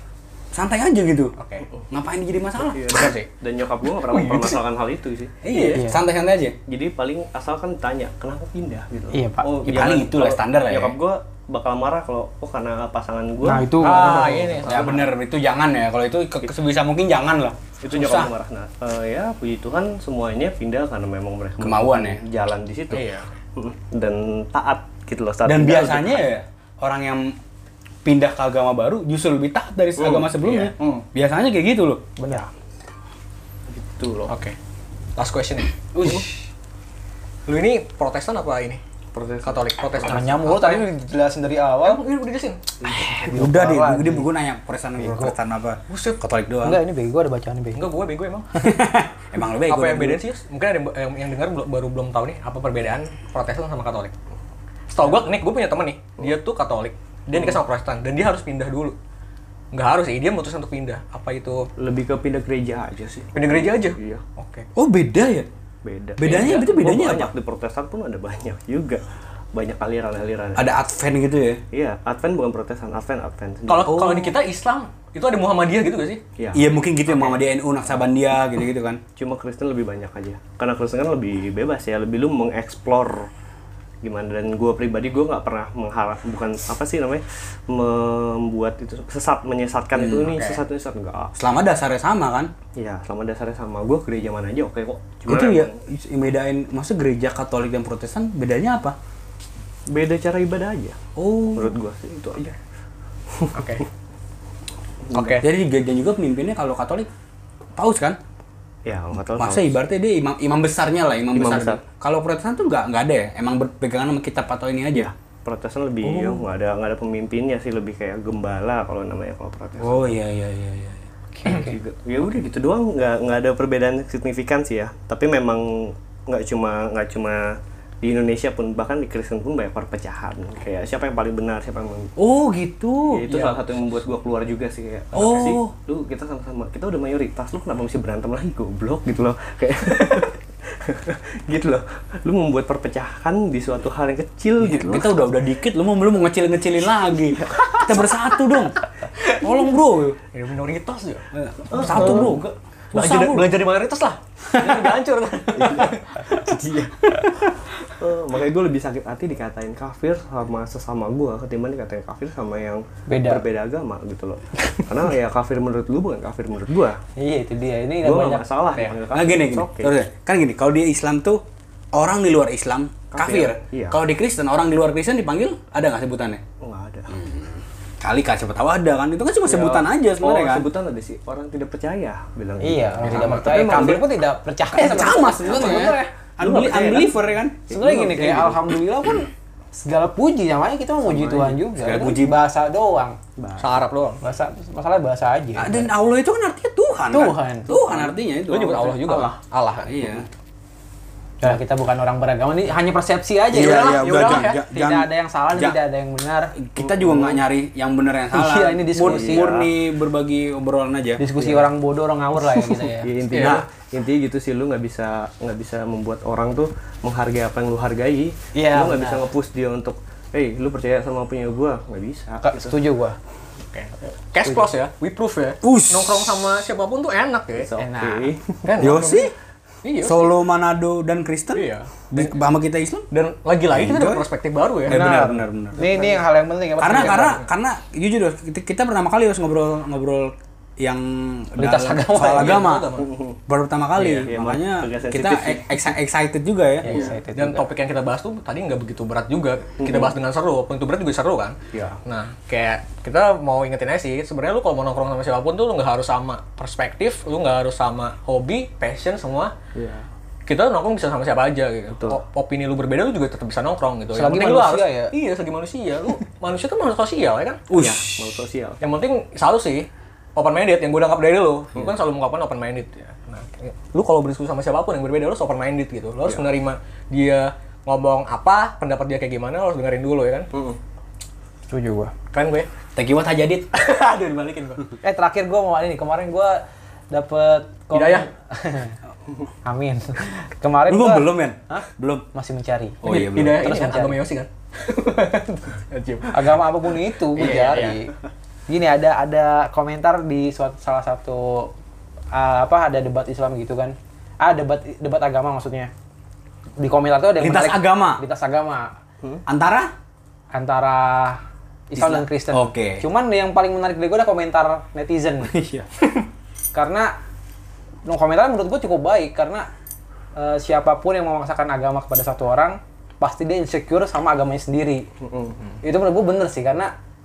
Santai aja gitu. oke. Ngapain jadi masalah? Iya. Bener sih. Dan nyokap gue gak pernah mempermasalahkan hal itu sih. Iya, santai-santai aja. Jadi paling asalkan ditanya kenapa pindah gitu. Iya, Pak. Ya, paling itu lah, kalau standar lah ya. Nyokap gue bakal marah kalau oh karena pasangan gue. Nah, itu Ah, iya, ini. Ya bener, itu jangan ya. Kalau itu ke- sebisa mungkin jangan lah. itu Susah. nyokap gue marah. Nah, eh, ya puji Tuhan semuanya pindah karena memang mereka Kemauan ya? jalan di situ. Iya. Mm, Dan taat gitu loh. saat Dan pindah lebih biasanya ya, orang yang pindah ke agama baru justru lebih taat dari agama sebelumnya. iya. Hmm. Biasanya kayak gitu loh. Bener. taat gitu loh. Oke. Last question nih. Ush. Lu ini Protestan apa ini? Proses Katolik, Protestan. Jangan nyamuk, lu tadi udah dijelasin dari awal. Ini udah jelasin. Eh, udah deh, gue dia gue nanya Protestan Protestan apa? Buset. Katolik doang. Enggak, ini bego ada bacaannya bego. Enggak, gue bego emang. Emang lebih apa yang bedanya sih? Yus? Mungkin ada yang, yang, yang dengar bel- baru belum tahu nih apa perbedaan Protestan sama Katolik. Setahu gue nih, gue punya temen nih, dia tuh Katolik, dia nikah sama Protestan dan dia harus pindah dulu. Nggak harus sih, dia memutuskan untuk pindah. Apa itu lebih ke pindah gereja aja sih. pindah gereja aja? Iya. Oke. Oh beda ya? beda Bedanya- itu bedanya Gua banyak apa? di Protestan pun ada banyak juga banyak aliran-aliran Ada Advent gitu ya? iya Advent bukan Protestan Advent Advent sendiri. Kalau kalau di kita Islam itu ada Muhammadiyah gitu gak sih? iya Iya mungkin gitu ya, Mama dia NU, Naksabandia gitu-gitu kan. cuma Kristen lebih banyak aja karena Kristen kan lebih bebas ya lebih lu mengeksplor gimana dan gue pribadi gue nggak pernah mengharap bukan apa sih namanya membuat itu sesat menyesatkan Hmm, itu nih sesat sesat enggak Selama dasarnya sama kan? iya selama dasarnya sama gue gereja mana aja oke kok Cuma itu ya emang yang bedain maksud gereja Katolik dan Protestan bedanya apa? beda cara ibadah aja Oh. menurut gue sih itu aja Oke. Oke. Jadi dan juga pemimpinnya kalau Katolik Paus kan? ya nggak tahu Masa ibaratnya dia imam, imam besarnya lah, imam, Imam besar. besar. Kalau Protestan tuh nggak nggak ada ya, emang berpegangan sama kitab atau ini Iya. aja. Protestan lebih ya, Oh. nggak ada nggak ada pemimpinnya sih lebih kayak gembala kalau namanya kalau Protestan. Oh iya iya iya iya. Juga. Ya udah gitu doang nggak nggak ada perbedaan signifikan sih ya. Tapi memang nggak cuma nggak cuma di Indonesia pun bahkan di Kristen pun banyak perpecahan kayak siapa yang paling benar siapa yang mem- Oh gitu. Ya, itu salah satu yang membuat gua keluar juga sih kayak apa Oh. sih lu kita sama-sama kita udah mayoritas lu kenapa mesti berantem lagi goblok gitu loh kayak gitu loh lu membuat perpecahan di suatu hal yang kecil gitu loh Kita udah udah dikit, lu mau lu mau ngecil ngecilin lagi. Kita bersatu dong. Tolong bro. Ada minoritas ya. Bersatu bro. belajar, Susah mulu. Nah, belajar dari mayoritas lah. Jangan udah hancur. kan? Eh, makanya gue lebih sakit hati dikatain kafir sama sesama gue ketimbang dikatain kafir sama yang Beda. berbeda agama gitu loh. Karena ya kafir menurut lu bukan kafir menurut gue. Iya itu dia. Ini Gue banyak gak masalah Ya. dipanggil Nah, gini, gini. It's okay. Terus ya. kan gini, kalau di Islam tuh orang di luar Islam kafir. Kafir, iya. Kalau di Kristen orang di luar Kristen dipanggil ada nggak sebutannya? Oh, nggak ada. Kali kan siapa tahu ada kan. Itu kan cuma Hmm. sebutan Ya. aja sebenarnya oh, kan. sebutan ada sih. Orang tidak percaya bilang. gitu. Iya, orang tidak Tapi percaya. emang Kafir dia- pun tidak percaya Eh, sama sama sebenarnya. Unbeli- Lu nggak percaya, kan? Unbeliever ya kan. Sebenarnya Iya, gini iya, kayak gitu. alhamdulillah pun segala puji namanya kita memuji Tuhan juga. Segala Itu puji. bahasa doang. Bahasa Arab doang. Bahasa masalah bahasa aja. Ah, Dan Allah itu kan artinya Tuhan. Iya. Tuhan. Kan? Tuhan artinya itu. Lu nyebut Allah juga. Allah. Allah. Iya. Udah, kita bukan orang beragama ini hanya persepsi aja ya. Iya, iya, udahlah, ya udah, udahlah jangan- ya. jangan- Tidak ada yang salah, dan jangan- tidak ada yang benar. Kita juga nggak nyari yang benar yang salah. Iya, ini diskusi. Mur- Murni berbagi obrolan aja. Diskusi orang bodoh, orang ngawur lah ya kita ya. Iya, Ya, intinya intinya gitu sih lu nggak bisa nggak bisa membuat orang tuh menghargai apa yang lu hargai. Iya, lu nggak benar. bisa nge-push dia untuk, hey lu percaya sama punya gua nggak bisa. Kak, setuju gua. Cash plus ya, we proof ya. Ush. Nongkrong sama siapapun tuh enak ya. It's okay. Enak. Kan? Yosi, Iya. Solo, Manado, dan Kristen. Iya. Di- Bahama kita Islam. Dan lagi-lagi kita dapat Enjoy. perspektif baru ya. Eh, benar, benar, benar. Ini ini yang hal yang penting ya. karena karena karena jujur Dos, kita, kita pertama kali harus ngobrol ngobrol yang Lintas dalam- agama, soal iya, agama agama. baru pertama kali Iya, iya, makanya agak sensitif kita sih. ex- ex- excited juga ya Excited Dan juga. topik yang kita bahas tuh tadi nggak begitu berat juga. Kita bahas dengan seru, walaupun itu berat juga seru kan. Iya. Nah, kayak kita mau ingetin aja sih, sebenarnya lu kalau mau nongkrong sama siapapun tuh lu nggak harus sama perspektif, lu nggak harus sama hobi, passion semua. Iya. Kita nongkrong bisa sama siapa aja gitu. Betul. O- opini lu berbeda lu juga tetap bisa nongkrong gitu. Selagi penting lu manusia harus, ya. Iya, selagi manusia. Lu manusia tuh manusia sosial ya kan? Ush. Mau sosial. Yang penting selalu sih open minded yang gue udah anggap dari lo. Lu kan selalu mengungkapkan open minded ya. Nah, kayak- lu kalau berdiskusi sama siapapun yang berbeda lu harus open minded gitu. Lu harus menerima dia ngomong apa, pendapat dia kayak gimana, lu harus dengerin dulu ya kan. setuju gua. Keren gue. thank you what Hajadit Aduh dibalikin gue. Eh terakhir gua mau ini kemarin gua dapet kom- Hidayah. Amin. Kemarin lu gua belum men Hah? belum masih mencari. Oh iya, belum. Hidayah Terus ini kan mencari. agama Yosi kan. Ajib. Agama apapun itu gua Iya, iya, cari. Gini ada ada komentar di suat- salah satu uh, apa ada debat Islam gitu kan. Ah debat debat agama maksudnya. Di komentar tuh ada yang Lintas menarik- agama? Lintas agama antara antara Islam, Islam. dan Kristen. Oke. Cuman yang paling menarik dari gua ada komentar netizen. karena no komentar menurut gue cukup baik karena eh, siapapun yang memaksakan agama kepada satu orang pasti dia insecure sama agamanya sendiri Mm-hmm. itu menurut gue bener sih karena